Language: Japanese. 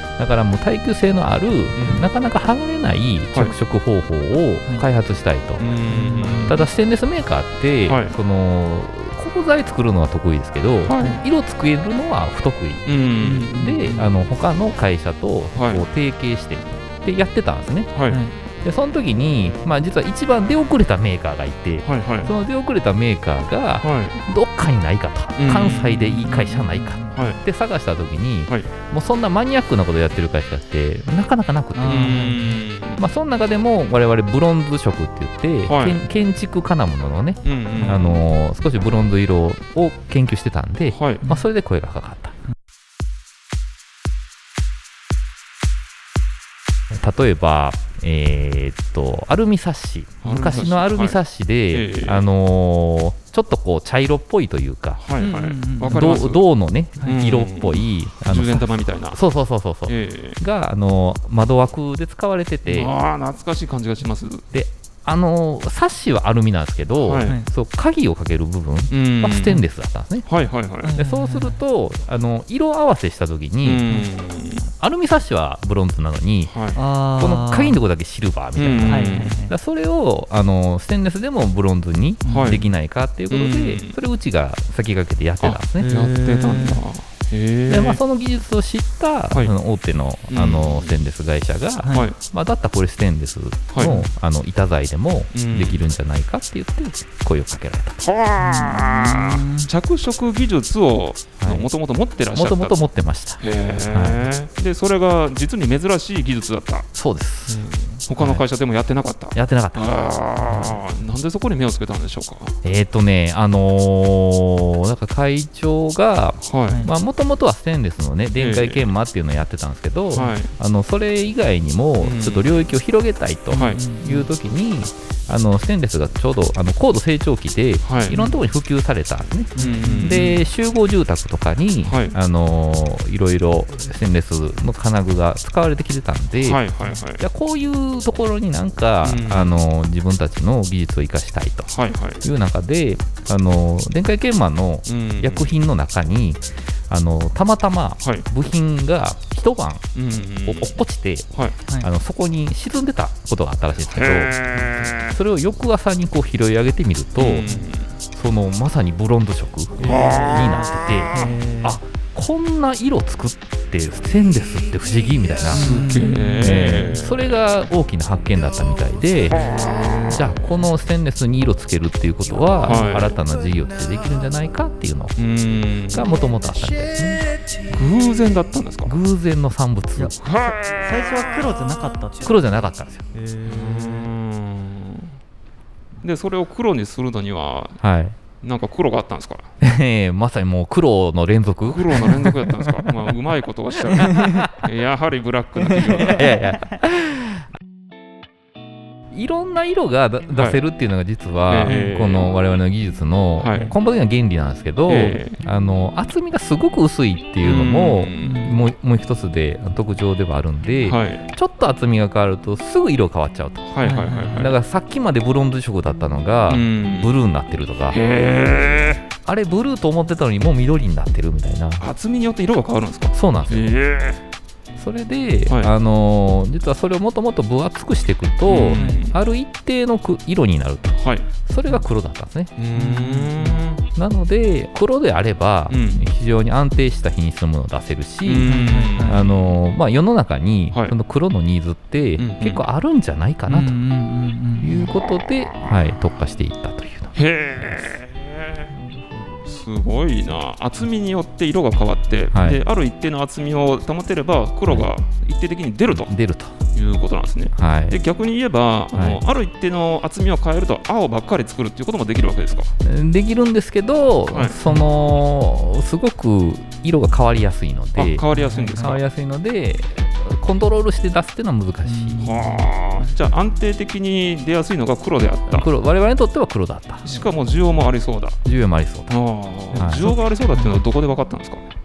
だからもう耐久性のある、んなかなか剥がれない着色方法を開発したいと、ーうんただステンレスメーカーって、はいその鋼材作るのは得意ですけど、は色作れるのは不得意うんであの他の会社とこうはい提携して、でやってたんですねはいはいでその時に、まあ、実は一番出遅れたメーカーがいてはいはいその出遅れたメーカーが、はどっかにないかと、うん関西でいい会社ないかいはいって探した時に、はいもうそんなマニアックなことやってる会社ってなかなかなくて、あうんまあ、その中でも我々ブロンズ色って言って、はい建建築金物のね、うんうんあのー少しブロンズ色を研究してたんで、はいまあ、それで声がかかった。例えば、えーっとアルミサッシアルミサッシ昔のアルミサッシで、はいええあのーちょっとこう茶色っぽいというかはいはうんうんういんわかり銅ます銅のねうん色っぽい、あの十円玉みたいなそうそうそうそうそう、えがあの窓枠で使われてえてああ懐かしい感じがしますであのサッシはアルミなんですけど、はいそう鍵をかける部分うんはステンレスだったんですね。はいはいはい。うんでそうするとあの色合わせした時うに、んアルミサッシはブロンズなのにはいあーこの鍵のとこだけシルバーみたういな、んだかはいはいはいらそれをあのステンレスでもブロンズにはいできないかっていうことで、うんそれをうちが先駆けてやってたんですね。やってたんだ。へえ。でまあ、その技術を知った、はいその大手のうんあのステンレス会社が、はいはい。まあ、だったらこれステンレスの,、はいあの板材でもうんできるんじゃないかって言って声をかけられたはうんあ。着色技術をはいもともと持ってらっしゃもった。ともと持ってましたへえ。でそれが実に珍しい技術だった。そうです、他の会社でもやってなかった。やってなかったああ。なんでそこに目をつけたんでしょうえっ、とねあのーなんか会長がか。はい。まあもともとはステンレスのね電解研磨っていうのをやってたんですけど、はい。あのそれ以外にもうんちょっと領域を広げたいとはいいう時に、あのステンレスがちょうどあの高度成長期で、はいいろんなところに普及されたんですね、うんで集合住宅とかに、はいいあのーいろいろステンレスの金具が使われてきてたんで、はいいはいはい。やこういうところになんか、うんあのー自分たちの技術を生かしたいとはいはい。いう中で、あのー電解研磨のうん薬品の中に、あのーたまたまはい部品が一晩うんうん落っこちて、はい。はいあのそこに沈んでたことがあったらしいんですけど。へそれを翌朝にこう拾い上げてみると、え。そのまさにブロンド色になってて、えーあこんな色作ってステンレスって不思議みたいな、すげええー。それが大きな発見だったみたいでじゃあこのステンレスに色つけるっていうことは、はい新たな事業としてできるんじゃないかっていうのうん。がもともとあったみたいですね偶然だったんですか。偶然の産物いやは最初は黒じゃなかったって黒じゃなかったんですよでそれを黒にするのにははいなんか黒があったんですかえー まさにもう黒の連続黒の連続だったんですか、まあ、うまいことおっしゃるやはりブラックな企業だ いやいや。いろんな色がだ出せるっていうのが実は、ええこの我々の技術のはい根本的な原理なんですけど、えあの厚みがすごく薄いっていうのもうんもうもう一つで特徴ではあるんで、はいちょっと厚みが変わるとすぐ色変わっちゃうとはいはいはいはいだからさっきまでブロンズ色だったのが、うんブルーになってるとかへえあれブルーと思ってたのにもう緑になってるみたいな厚みによって色が変わるんですかそうなんですよえそれで、はいあのー実はそれをもともと分厚くしていくと、うんある一定のく色になるとはいそれが黒だったんですねうーんなので黒であれば、うん非常に安定した品質のものを出せるし、うんあのーまあ、世の中にはいその黒のニーズってうん結構あるんじゃないかなうんうとんうんうんいうことで、はい、特化していったというのへえすごいな厚みによって色が変わって、はいである一定の厚みを保てれば黒が一定的に出ると出ると、いうことなんですね。はでい、逆に言えば、あはのいある一定の厚みを変えると青ばっかり作るっていうこともできるわけですか。できるんですけど、はいそのすごく色が変わりやすいのあ変でわりやすいんですか。変わりやすいのでコントロールして出すっていうのは難しいはあじゃあ安定的に出やすいのが黒であった。黒我々にとっては黒だったしかも需要もありそうだ。需要もありそうあだあい需要がありそうだっていうのはどこで分かったんですか。